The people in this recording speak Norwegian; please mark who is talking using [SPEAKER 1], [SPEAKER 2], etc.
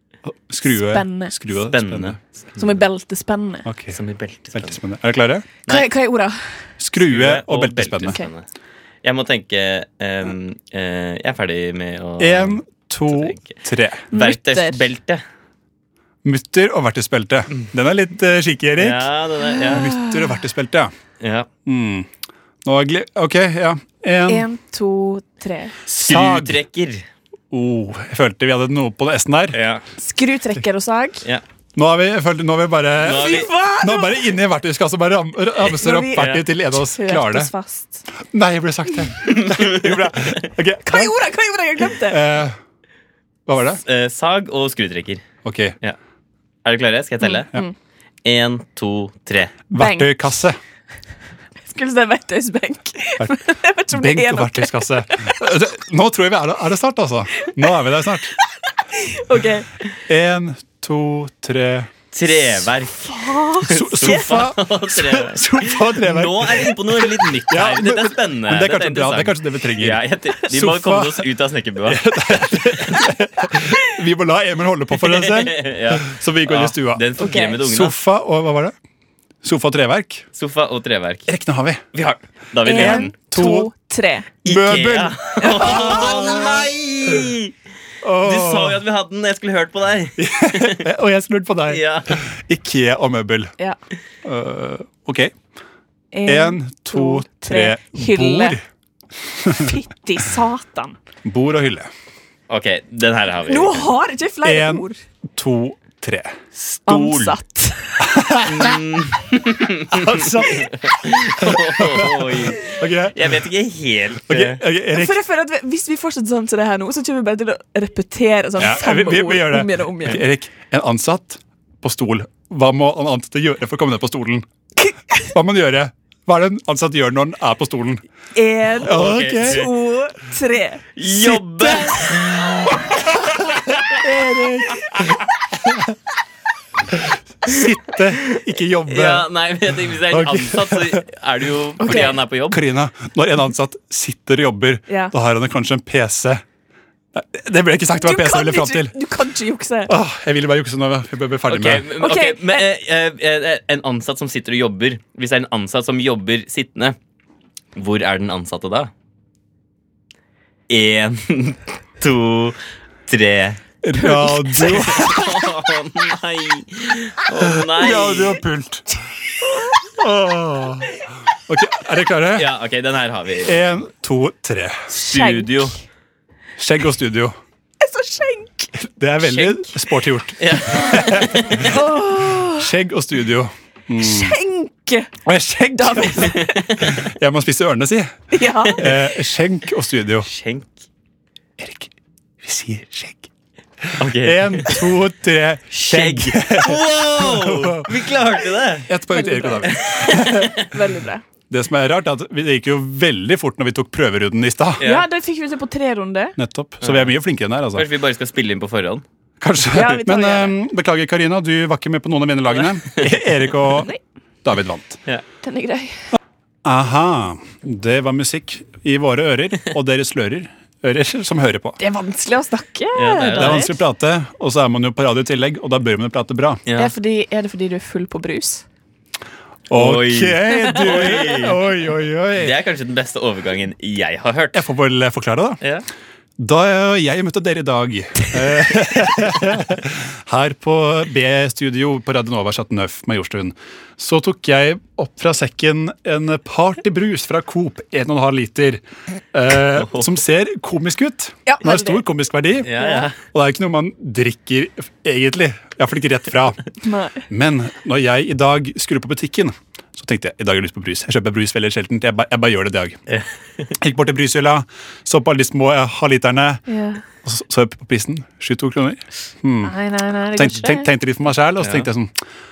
[SPEAKER 1] Skrue.
[SPEAKER 2] Spennende.
[SPEAKER 1] Skrue.
[SPEAKER 3] Spennende.
[SPEAKER 2] Som i beltespenne.
[SPEAKER 1] Ok,
[SPEAKER 3] Som i beltespenn.
[SPEAKER 1] Beltespennende. Er dere klare?
[SPEAKER 2] Hva, er- hva er ordet?
[SPEAKER 1] Skrue og beltespenne.
[SPEAKER 2] Ok.
[SPEAKER 3] Jeg må tenke ehm, eh, Jeg er ferdig med å
[SPEAKER 1] Én, to, tre.
[SPEAKER 3] Verktøysbelte.
[SPEAKER 1] Mutter og verktøysbelte. Den er litt uh, skikkelig, Erik.
[SPEAKER 3] Ja, den er, ja.
[SPEAKER 1] Mutter og verktøysbelte, ja.
[SPEAKER 3] ja.
[SPEAKER 1] Mm. Nå er gli... Ok, ja. En
[SPEAKER 2] Én, to, tre.
[SPEAKER 1] sag.
[SPEAKER 3] Skrutrekker.
[SPEAKER 1] Oh, jeg følte vi hadde noe på S-en der.
[SPEAKER 3] Ja.
[SPEAKER 2] Skrutrekker og sag.
[SPEAKER 3] ja.
[SPEAKER 1] Nå er vi, jeg følte, nå er vi bare
[SPEAKER 3] Nå er vi- Fy
[SPEAKER 1] Nå er vi bare inne i verktøyskassa bare ram, ramser
[SPEAKER 2] Nå er
[SPEAKER 1] opp
[SPEAKER 2] vi-
[SPEAKER 1] verktøy til en av oss klarer
[SPEAKER 2] Hørtes
[SPEAKER 1] det.
[SPEAKER 2] fast.
[SPEAKER 1] Nei, jeg ble sagt det. Jo, bra. Ok,
[SPEAKER 2] Hva er ordet? Hva er ordet? Jeg har glemt det.
[SPEAKER 1] eh, hva var det?
[SPEAKER 3] Eh, sag og skrutrekker.
[SPEAKER 1] Ok.
[SPEAKER 3] Er dere klare? Skal jeg telle?
[SPEAKER 1] Mm. Ja.
[SPEAKER 3] Én, to, tre.
[SPEAKER 2] Bang.
[SPEAKER 1] Verktøykasse.
[SPEAKER 2] Skulle si verktøysbenk. Jeg vet ikke om det
[SPEAKER 1] Benk
[SPEAKER 2] er
[SPEAKER 1] og
[SPEAKER 2] noe.
[SPEAKER 1] verktøyskasse. Det- Nå tror jeg vi er, er det snart, altså. Nå er vi der snart.
[SPEAKER 2] Ok.
[SPEAKER 1] Én, to, tre
[SPEAKER 3] Treverk.
[SPEAKER 1] so Sofa.
[SPEAKER 3] Treverk.
[SPEAKER 1] Sofa og treverk.
[SPEAKER 3] Nå er vi inne på noe litt nytt
[SPEAKER 1] Ja,
[SPEAKER 3] her.
[SPEAKER 1] men-
[SPEAKER 3] Dette er spennende.
[SPEAKER 1] Men det er
[SPEAKER 3] Dette
[SPEAKER 1] kanskje bra. Det er
[SPEAKER 3] interessant.
[SPEAKER 1] kanskje det vi trenger.
[SPEAKER 3] ja, jeg, te- Vi må
[SPEAKER 1] Sofa.
[SPEAKER 3] komme oss ut av snekkerbua.
[SPEAKER 1] Vi må la Emil holde på for det selv,
[SPEAKER 3] ja.
[SPEAKER 1] så vi går i stua.
[SPEAKER 3] Den forgremmede ungen. da.
[SPEAKER 1] Sofa og hva var det? Sofa og treverk.
[SPEAKER 3] Sofa og treverk.
[SPEAKER 1] Erik, nå har vi.
[SPEAKER 3] Vi har David
[SPEAKER 2] En,
[SPEAKER 3] Lerden.
[SPEAKER 2] to, tre.
[SPEAKER 1] Møbel!
[SPEAKER 3] Ikea. Å nei! Du sa jo at vi hadde den. Jeg skulle hørt på deg.
[SPEAKER 1] Eh, Og jeg snurte på deg.
[SPEAKER 3] Ja.
[SPEAKER 1] Ikea og møbel.
[SPEAKER 2] Ja.
[SPEAKER 1] Ok. En, to, tre.
[SPEAKER 2] Hylle.
[SPEAKER 1] Bord.
[SPEAKER 2] Fytti satan.
[SPEAKER 1] Bord og hylle.
[SPEAKER 3] Ok, den her har vi.
[SPEAKER 2] Nå har jeg ikke flere
[SPEAKER 1] En,
[SPEAKER 2] ord.
[SPEAKER 1] To, tre.
[SPEAKER 2] Ansatt.
[SPEAKER 1] Altså,
[SPEAKER 3] Oi.
[SPEAKER 1] ok.
[SPEAKER 3] Jeg vet ikke helt
[SPEAKER 1] Ok,
[SPEAKER 3] eh,
[SPEAKER 1] ok, Erik.
[SPEAKER 2] For jeg føler at vi- Hvis vi fortsetter sånn som det her nå, så kommer vi bare til å repetere sånn
[SPEAKER 1] Ja,
[SPEAKER 2] fem
[SPEAKER 1] vi, vi, vi gjør
[SPEAKER 2] ord
[SPEAKER 1] det.
[SPEAKER 2] om igjen og om
[SPEAKER 1] Ok,
[SPEAKER 2] igjen.
[SPEAKER 1] Erik, en ansatt på stol. Hva må en ansatt gjøre for å komme ned på stolen? Hva må han gjøre? Hva er det en ansatt gjør når han er på stolen?
[SPEAKER 2] En,
[SPEAKER 1] Ok.
[SPEAKER 2] to, tre.
[SPEAKER 3] Jobbe!
[SPEAKER 1] Sitte, ikke jobbe.
[SPEAKER 3] Ja, nei, men jeg tenker, Hvis jeg er
[SPEAKER 1] Ok.
[SPEAKER 3] ansatt, så er det jo fordi han er på jobb.
[SPEAKER 1] Karina, når en ansatt sitter og jobber,
[SPEAKER 2] Ja.
[SPEAKER 1] da har han kanskje en PC. Nei, Det ble ikke sagt hva
[SPEAKER 2] Du
[SPEAKER 1] PC
[SPEAKER 2] kan
[SPEAKER 1] ville fram til.
[SPEAKER 2] ikke, du kan ikke jukse.
[SPEAKER 1] Åh, jeg ville bare jukse når vi ble ferdig
[SPEAKER 3] Ok,
[SPEAKER 1] med
[SPEAKER 3] men-
[SPEAKER 2] Ok,
[SPEAKER 3] ok, men eh, eh, eh, En ansatt som sitter og jobber Hvis det er en ansatt som jobber sittende Hvor er den ansatte da? En, to, tre
[SPEAKER 1] radio,
[SPEAKER 3] Å nei Å nei
[SPEAKER 1] radio og pult. Åh. Ok, er dere klare?
[SPEAKER 3] Ja, ok, den her har vi
[SPEAKER 1] En, to, tre.
[SPEAKER 2] Skjenk.
[SPEAKER 3] Studio
[SPEAKER 1] Skjegg og studio.
[SPEAKER 2] Jeg sa skjenk.
[SPEAKER 1] Det er veldig sporty gjort. Skjegg og studio. Mm.
[SPEAKER 2] Skjenk!
[SPEAKER 1] Og jeg skjegg! jeg må spise ørene, si.
[SPEAKER 2] Ja.
[SPEAKER 1] Eh, skjenk og studio.
[SPEAKER 3] Skjenk
[SPEAKER 1] Erik, vi sier skjegg.
[SPEAKER 3] Ok
[SPEAKER 1] En, to, tre,
[SPEAKER 3] Skjegg
[SPEAKER 1] skjegg.
[SPEAKER 3] Wow, vi klarte det
[SPEAKER 1] Ett poeng til Erik og David.
[SPEAKER 2] Veldig bra.
[SPEAKER 1] Det som er rart, er at vi- det gikk jo veldig fort når vi tok prøverunden i stad.
[SPEAKER 3] Ja.
[SPEAKER 2] Ja, det fikk vi til på tre runder.
[SPEAKER 1] Nettopp. Så vi er mye flinkere enn her, altså.
[SPEAKER 3] Kanskje vi bare skal spille inn på forhånd
[SPEAKER 1] Kanskje.
[SPEAKER 2] Ja, vi tar
[SPEAKER 1] Men
[SPEAKER 2] det.
[SPEAKER 1] eh, beklager, Karina, du var ikke med på noen av vinnerlagene. Erik og
[SPEAKER 2] Nei.
[SPEAKER 1] David vant.
[SPEAKER 2] Den er grei.
[SPEAKER 1] Aha. Det var musikk i våre ører og deres lører. Ører som hører på.
[SPEAKER 2] Det er vanskelig å snakke.
[SPEAKER 3] Ja, det er det.
[SPEAKER 1] Det er
[SPEAKER 2] Daniel.
[SPEAKER 1] vanskelig å prate, og så er man jo på radio i tillegg, og da bør man jo prate bra.
[SPEAKER 2] Det er, fordi, er det fordi du er full på brus?
[SPEAKER 3] Oi.
[SPEAKER 1] Ok, du Oi, oi, oi.
[SPEAKER 3] Det er kanskje den beste overgangen jeg har hørt
[SPEAKER 1] Jeg får vel forklare, da.
[SPEAKER 3] Ja
[SPEAKER 1] Da jeg møtte dere i dag eh, Her på B-studio på Radio Nova Chateauneuf, Majorstuen, så tok jeg opp fra sekken en partybrus fra Coop, 1,5 liter, eh, som ser komisk ut.
[SPEAKER 2] Ja,
[SPEAKER 1] Den har
[SPEAKER 2] veldig.
[SPEAKER 1] stor komisk verdi,
[SPEAKER 3] Ja, ja.
[SPEAKER 1] og det er jo ikke noe man drikker egentlig. Iallfall ikke rett fra.
[SPEAKER 2] Nei.
[SPEAKER 1] Men når jeg i dag skulle på butikken, Så tenkte jeg i dag har jeg lyst på brus. Jeg kjøper brus veldig sjeldent. Jeg, ba, jeg bare gjør det i dag. Jeg Gikk bort til brushylla, så på alle de små eh, halvliterne,
[SPEAKER 2] Ja.
[SPEAKER 1] og så så jeg på prisen. 22 kroner.
[SPEAKER 2] Nei, nei, nei, det går
[SPEAKER 1] Tenkte,
[SPEAKER 2] ikke.
[SPEAKER 1] tenk, tenkte litt for meg sjæl, og så tenkte jeg sånn